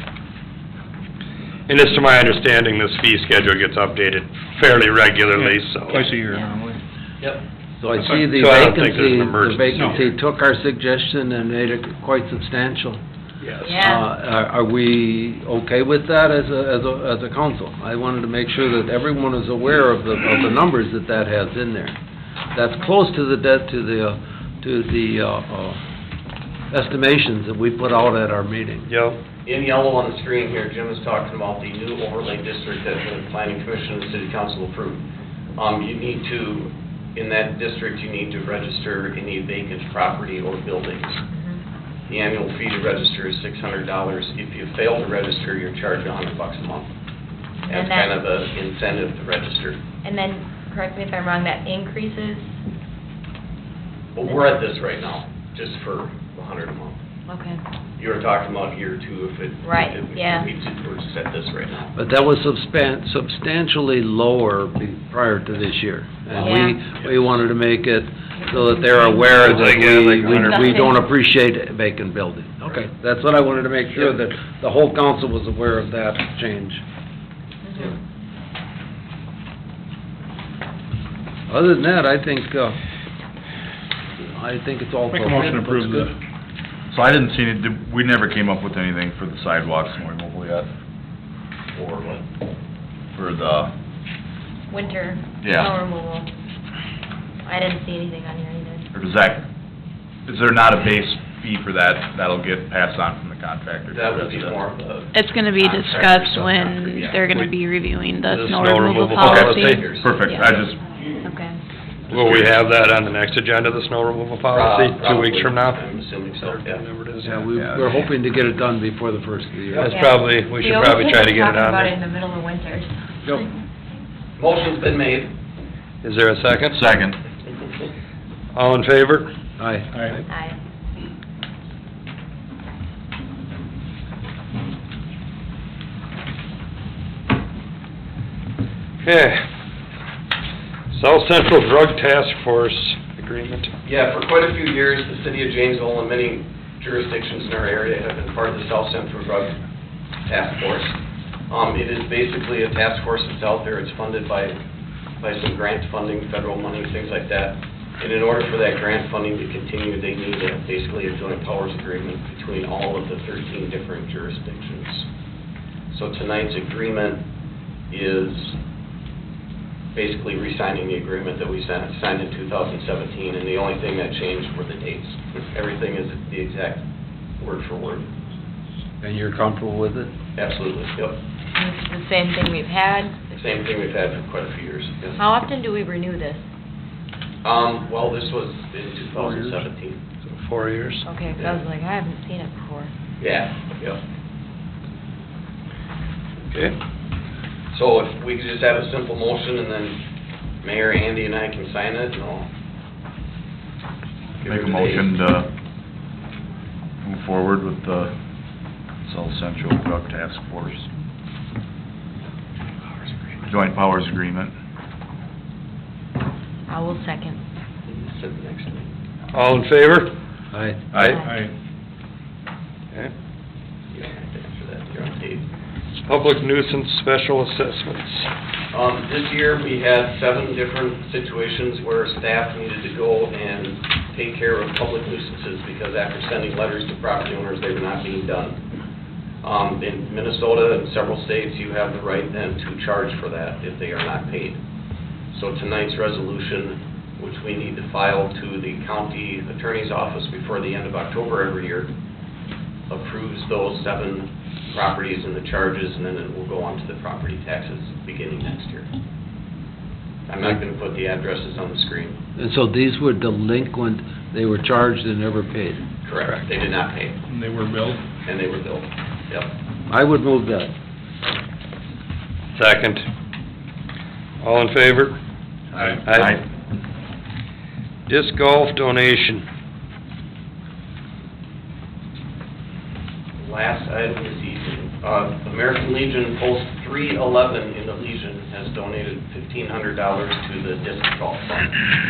And this, to my understanding, this fee schedule gets updated fairly regularly, so. Twice a year normally. Yep. So I see the So I don't think there's vacancy, an the emergency vacancy here. took our suggestion and made it quite substantial. Yes. Yeah. Uh, Are are we okay with that as a, as a, as a council? I wanted to make sure that everyone is aware of the, of the numbers that that has in there. That's close to the debt, to the, uh, to the uh, uh, estimations that we put out at our meeting. Yep. In yellow on the screen here, Jim is talking about the new overlay district that the planning commission and the city council approved. Um, you need to, in that district, you need to register any vacant property or buildings. The annual fee to register is six hundred dollars. If you fail to register, you're charged a hundred bucks a month. That's And that- kind of a incentive to register. And then, correct me if I'm wrong, that increases, But we're at this right now, just for a hundred a month. okay. You were talking about year two, if it. Right, if we- yeah. we just- We're just at this right now. But that was substan- substantially lower be- prior to this year. And we, we wanted to make it so that they're aware that Like, yeah, we, like we- we 100%. don't appreciate vacant building. Okay, that's what I wanted to make sure, that the whole council was aware of that change. Mhm. Other than that, I think, uh, I think it's all. Make a motion to approve appropriate. the, Looks good. So I didn't see any, did- we never came up with anything for the sidewalks more mobile yet, Or what? for the, Winter Yeah. snow removal. I didn't see anything on here either. or does that, is there not a base fee for that, that'll get passed on from the contractor? to the That would be resident? more of a. It's gonna be Contractor, discussed subcontractor, when yeah. they're gonna be reviewing the The snow snow removal removal policy. policy. Perfect, I just, Okay. Will we have that on the next agenda, the snow removal policy, two weeks from now? Probably, I'm assuming so, yeah. Whatever it is. Yeah, we, we're hoping to get it done before the first of the year. That's probably, we should probably try to get it on there. We always end up talking about it in the middle of winter. Yep. Motion's been made. Is there a second? second, All in favor? Aye. Aye. Aye. Okay. South Central Drug Task Force Agreement. Yeah, for quite a few years, the city of Janesville and many jurisdictions in our area have been part of the South Central Drug Task Force. Um, it is basically a task force that's out there, it's funded by, by some grant funding, federal money, things like that. And in order for that grant funding to continue, they need a, basically a joint powers agreement between all of the thirteen different jurisdictions. So tonight's agreement is basically re-signing the agreement that we signed signed in 2017, and the only thing that changed were the dates. Everything is the exact word for word. And you're comfortable with it? Absolutely, yep. It's the same thing we've had. Same thing we've had for quite a few years. yes. How often do we renew this? Um, well, this was in 2017. So Four years. Okay, 'cause I was like, I haven't seen it before. Yeah, yep. Okay. So if we could just have a simple motion, and then Mayor, Andy, and I can sign it, and I'll... give make her a the motion dates. to move forward with the South Central Drug Task Force. Joint Powers Agreement. I will second. Sit next to me. All in favor? Aye. Aye. Aye. Okay. You don't have to answer that, you're on tape. Public nuisance special assessments. Um, this year, we had seven different situations where staff needed to go and take care of public nuisances because after sending letters to property owners, they were not being done. Um, in Minnesota and several states, you have the right then to charge for that if they are not paid. So tonight's resolution, which we need to file to the county attorney's office before the end of October every year, approves those seven properties and the charges, and then it will go on to the property taxes beginning next year. I'm not gonna put the addresses on the screen. And so these were delinquent, they were charged and never paid. Correct. They did not pay, And they were billed. and they were billed. Yep. I would move that. Second. All in favor? Aye. Disc golf donation. Last item this evening, uh, American Legion Post 311 in the Legion has donated $1,500 to the disc golf fund.